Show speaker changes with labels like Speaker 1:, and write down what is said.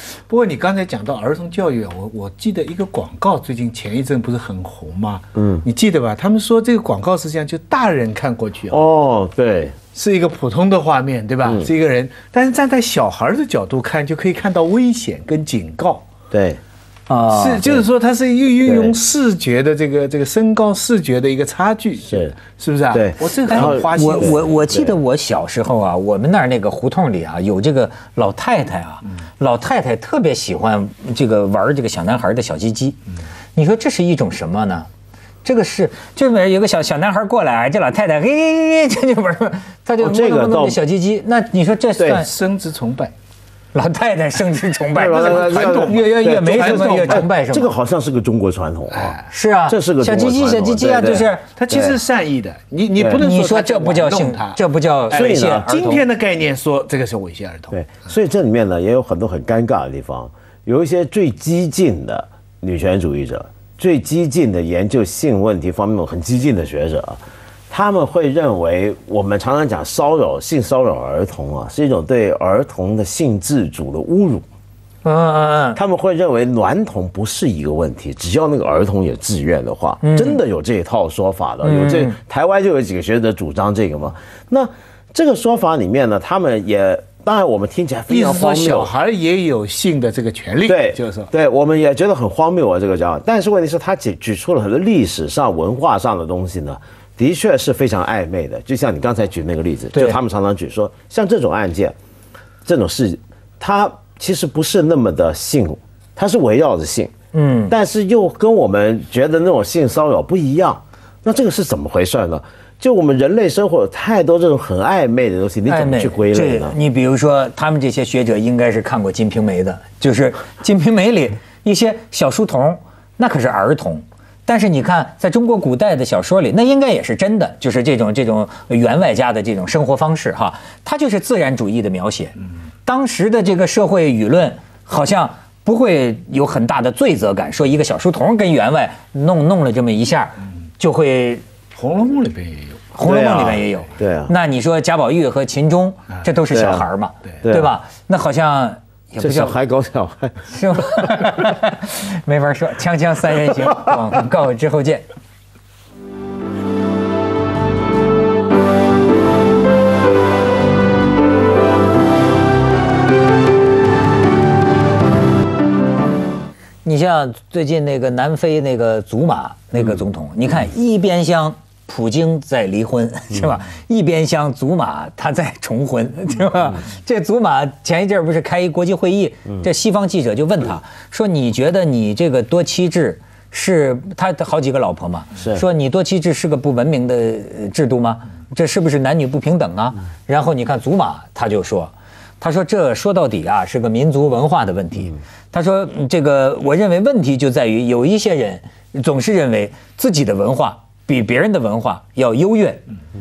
Speaker 1: 不过你刚才讲到儿童教育，我我记得一个广告，最近前一阵不是很红吗？嗯，你记得吧？他们说这个广告实际上就大人看过去
Speaker 2: 哦，对，
Speaker 1: 是一个普通的画面，对吧？是一个人，但是站在小孩的角度看，就可以看到危险跟警告。
Speaker 2: 对。
Speaker 1: 啊，是，就是说，它是运运用视觉的这个这个身高视觉的一个差距，
Speaker 2: 是
Speaker 1: 是不是啊？
Speaker 2: 对，
Speaker 1: 我这很花心。
Speaker 3: 我我我记得我小时候啊，我们那儿那个胡同里啊，有这个老太太啊，老太太特别喜欢这个玩这个小男孩的小鸡鸡。你说这是一种什么呢？这个是，就是有个小小男孩过来，这老太太嘿嘿嘿，这就玩，他就
Speaker 2: 这个
Speaker 3: 弄小鸡鸡。那你说这算
Speaker 1: 生殖崇拜？
Speaker 3: 老太太生 殖崇拜，传统越越越没什么越崇拜什么。
Speaker 2: 这个好像是个中国传统啊。
Speaker 3: 是啊，
Speaker 2: 这是个
Speaker 3: 小鸡鸡小鸡鸡啊，就是
Speaker 1: 他其实是善意的。你你不能
Speaker 3: 你说这不叫性，这不叫猥亵儿
Speaker 1: 童。今天的概念说这个是猥亵儿童。
Speaker 2: 对，所以这里面呢也有很多很尴尬的地方。有一些最激进的女权主义者，最激进的研究性问题方面很激进的学者。他们会认为，我们常常讲骚扰、性骚扰儿童啊，是一种对儿童的性自主的侮辱。嗯嗯嗯。他们会认为娈童不是一个问题，只要那个儿童也自愿的话，真的有这一套说法的。有这台湾就有几个学者主张这个嘛。那这个说法里面呢，他们也当然我们听起来非常荒谬。
Speaker 1: 小孩也有性的这个权利。
Speaker 2: 对，
Speaker 1: 就是说，
Speaker 2: 对，我们也觉得很荒谬啊，这个讲。但是问题是，他举举出了很多历史上、文化上的东西呢。的确是非常暧昧的，就像你刚才举那个例子，就他们常常举说，像这种案件，这种事，它其实不是那么的性，它是围绕着性，嗯，但是又跟我们觉得那种性骚扰不一样，那这个是怎么回事呢？就我们人类生活有太多这种很暧昧的东西，你怎么去归类呢？
Speaker 3: 你比如说，他们这些学者应该是看过《金瓶梅》的，就是《金瓶梅》里一些小书童，那可是儿童。但是你看，在中国古代的小说里，那应该也是真的，就是这种这种员外家的这种生活方式哈，它就是自然主义的描写。当时的这个社会舆论好像不会有很大的罪责感，说一个小书童跟员外弄弄了这么一下，就会《
Speaker 1: 红楼梦》里边也有，《
Speaker 3: 红楼梦》里边也有。
Speaker 2: 对啊。
Speaker 3: 那你说贾宝玉和秦钟，这都是小孩嘛？对对吧？那好像。
Speaker 2: 这小孩搞小孩
Speaker 3: 是吧？没法说，锵锵三人行，广告之后见。你像最近那个南非那个祖马那个总统，你看一边厢。普京在离婚是吧？一边厢祖马他在重婚是吧？这祖马前一阵不是开一国际会议，这西方记者就问他说：“你觉得你这个多妻制是他好几个老婆嘛？说你多妻制是个不文明的制度吗？这是不是男女不平等啊？”然后你看祖马他就说：“他说这说到底啊是个民族文化的问题。他说这个我认为问题就在于有一些人总是认为自己的文化。”比别人的文化要优越。